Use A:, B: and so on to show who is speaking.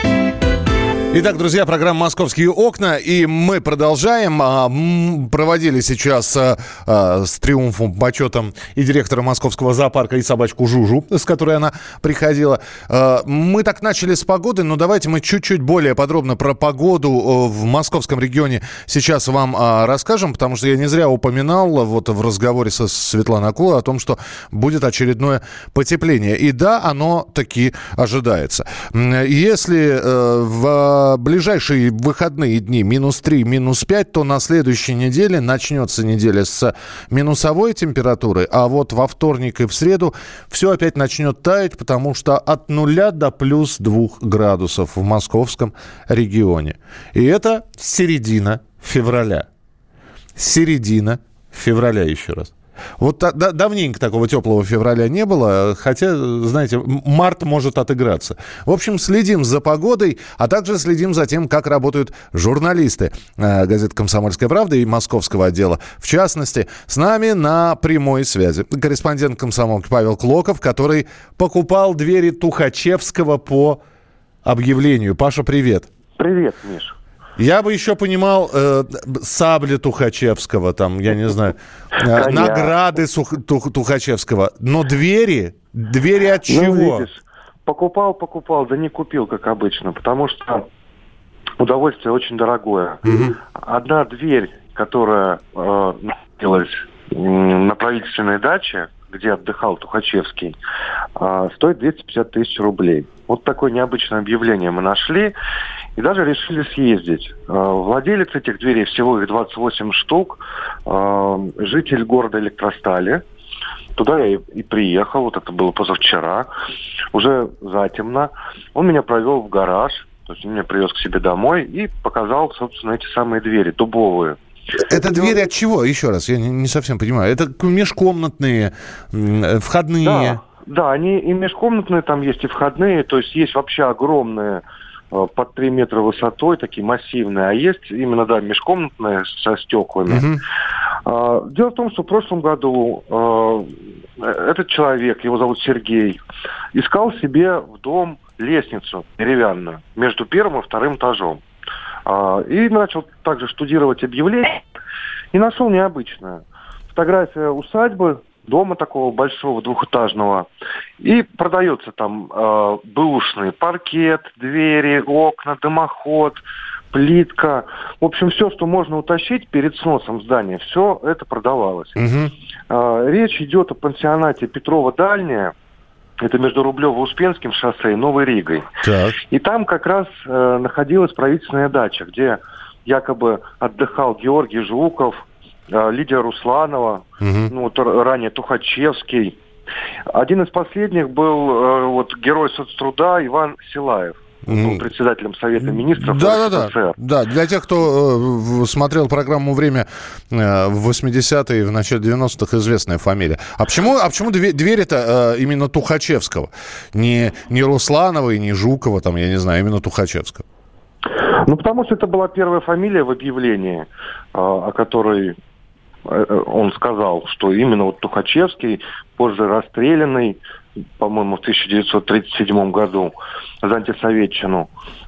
A: Итак, друзья, программа «Московские окна», и мы продолжаем. А, проводили сейчас а, а, с триумфом, почетом и директора московского зоопарка, и собачку Жужу, с которой она приходила. Мы так начали с погоды, но давайте мы чуть-чуть более подробно про погоду в московском регионе сейчас вам расскажем, потому что я не зря упоминал вот в разговоре со Светланой Акулой о том, что будет очередное потепление. И да, оно таки ожидается. Если в ближайшие выходные дни минус 3, минус 5, то на следующей неделе начнется неделя с минусовой температуры, а вот во вторник и в среду все опять начнет таять, потому что от нуля до плюс 2 градусов в московском регионе. И это середина февраля. Середина февраля еще раз. Вот да, давненько такого теплого февраля не было, хотя, знаете, март может отыграться. В общем, следим за погодой, а также следим за тем, как работают журналисты э, газеты «Комсомольская правда» и московского отдела. В частности, с нами на прямой связи корреспондент комсомолки Павел Клоков, который покупал двери Тухачевского по объявлению. Паша, привет.
B: Привет, Миш.
A: Я бы еще понимал э, сабли Тухачевского, там, я не знаю, э, награды Сух, Тух, Тухачевского. Но двери, двери от ну, чего? Ну, видишь,
B: покупал, покупал, да не купил, как обычно, потому что удовольствие очень дорогое. Угу. Одна дверь, которая э, находилась на правительственной даче, где отдыхал Тухачевский, э, стоит 250 тысяч рублей. Вот такое необычное объявление мы нашли и даже решили съездить. Э, владелец этих дверей, всего их 28 штук, э, житель города Электростали. Туда я и приехал, вот это было позавчера, уже затемно. Он меня провел в гараж, то есть он меня привез к себе домой и показал, собственно, эти самые двери, дубовые.
A: Это двери от чего? Еще раз, я не, совсем понимаю. Это межкомнатные, э, входные?
B: Да, да, они и межкомнатные, там есть и входные, то есть есть вообще огромные Э, под 3 метра высотой, такие массивные, а есть именно, да, межкомнатные со стеклами. Uh-huh. Дело в том, что в прошлом году э, этот человек, его зовут Сергей, искал себе в дом лестницу деревянную между первым и вторым этажом. А, и начал также штудировать объявление и нашел необычное. Фотография усадьбы дома такого большого двухэтажного. И продается там э, бэушный паркет, двери, окна, дымоход, плитка. В общем, все, что можно утащить перед сносом здания, все это продавалось. Угу. Э, речь идет о пансионате Петрова Дальняя. Это между Рублево-Успенским шоссе и Новой Ригой. Так. И там как раз э, находилась правительственная дача, где якобы отдыхал Георгий Жуков, Лидия Русланова, угу. ну, вот ранее Тухачевский. Один из последних был э, вот герой соцтруда Иван Силаев был председателем Совета Министров
A: да, да, да, да. Для тех, кто э, смотрел программу «Время» э, в 80-е и в начале 90-х, известная фамилия. А почему, а почему дверь, это э, именно Тухачевского? Не, не Русланова и не Жукова, там, я не знаю, именно Тухачевского.
B: Ну, потому что это была первая фамилия в объявлении, о которой он сказал, что именно вот Тухачевский, позже расстрелянный, по-моему, в 1937 году за антисоветчину,